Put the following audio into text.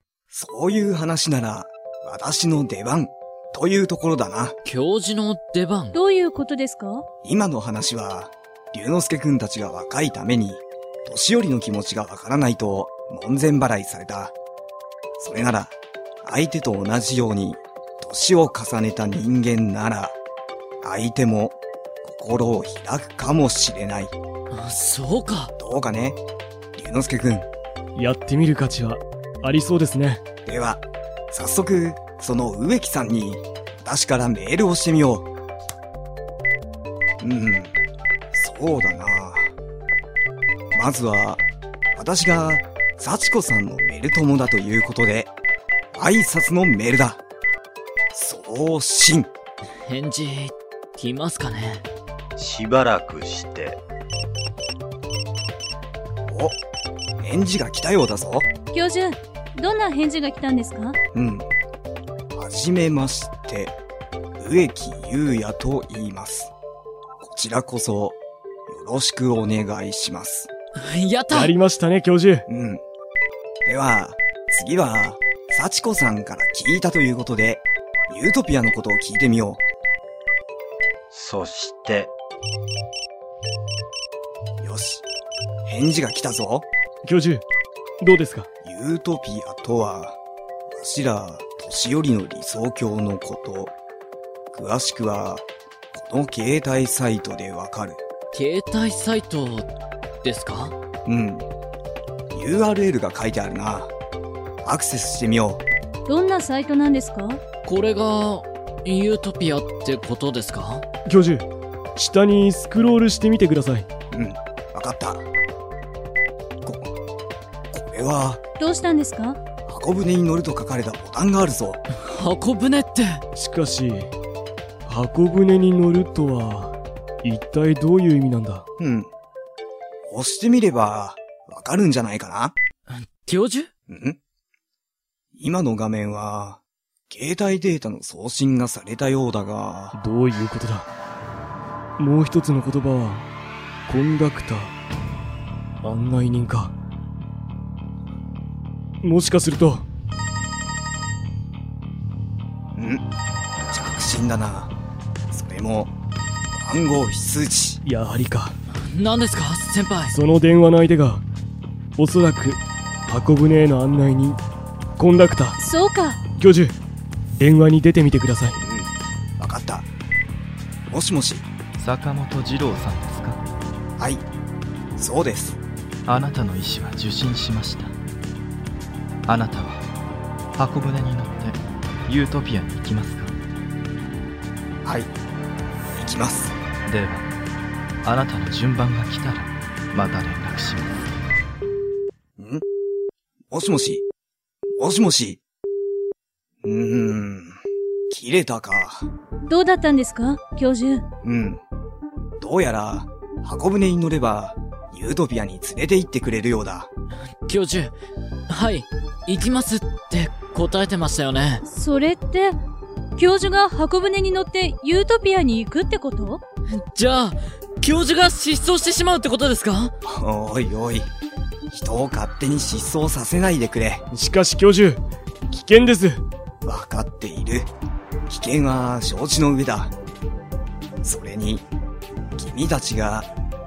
そういう話なら、私の出番、というところだな。教授の出番どういうことですか今の話は、龍之介くんたちが若いために、年寄りの気持ちがわからないと、門前払いされた。それなら、相手と同じように、年を重ねた人間なら、相手も、心を開くかもしれない。あそうか。どうかね龍之介くん。やってみる価値はありそうですね。では、早速、その植木さんに、私からメールをしてみよう。うん、そうだな。まずは、私が、幸子さんのメル友だということで、挨拶のメールだ。送信。返事、来ますかね。しばらくして、お、返事が来たようだぞ。教授、どんな返事が来たんですかうん。はじめまして、植木優也と言います。こちらこそ、よろしくお願いします。やったやりましたね、教授。うん。では、次は、幸子さんから聞いたということで、ユートピアのことを聞いてみよそして、う。よし。返事が来たぞ。教授、どうですかユートピアとは、わしら、年寄りの理想郷のこと。詳しくは、この携帯サイトでわかる。携帯サイトですかうん。URL が書いてあるな。アクセスしてみよう。どんなサイトなんですかこれがユートピアってことですか教授、下にスクロールしてみてください。うん。わかった。こ、これは、どうしたんですか箱舟に乗ると書かれたボタンがあるぞ。箱舟ってしかし、箱舟に乗るとは、一体どういう意味なんだうん。押してみれば、わかるんじゃないかな教授ん今の画面は、携帯データの送信がされたようだが、どういうことだもう一つの言葉は、コンダクター、案内人か。もしかすると、ん着信だな。それも、番号非数値。やはりか。何ですか先輩その電話の相手が、おそらく、箱舟への案内人、コンダクター、そうか教授、電話に出てみてください。うん。わかった。もしもし。坂本二郎さんですかはい。そうです。あなたの意思は受信しましたあなたは箱舟に乗ってユートピアに行きますかはい。行きます。ではあなたの順番が来たらまた連絡しますんもしもしもしもしうーん。切れたか。どうだったんですか教授うん。どうやら、箱舟に乗れば、ユートピアに連れて行ってくれるようだ。教授はい行きますって答えてましたよねそれって教授が箱舟に乗ってユートピアに行くってことじゃあ教授が失踪してしまうってことですかおいおい。人を勝手に失踪させないでくれ。しかし教授、危険です。わかっている。危険は承知の上だ。それに、君たちが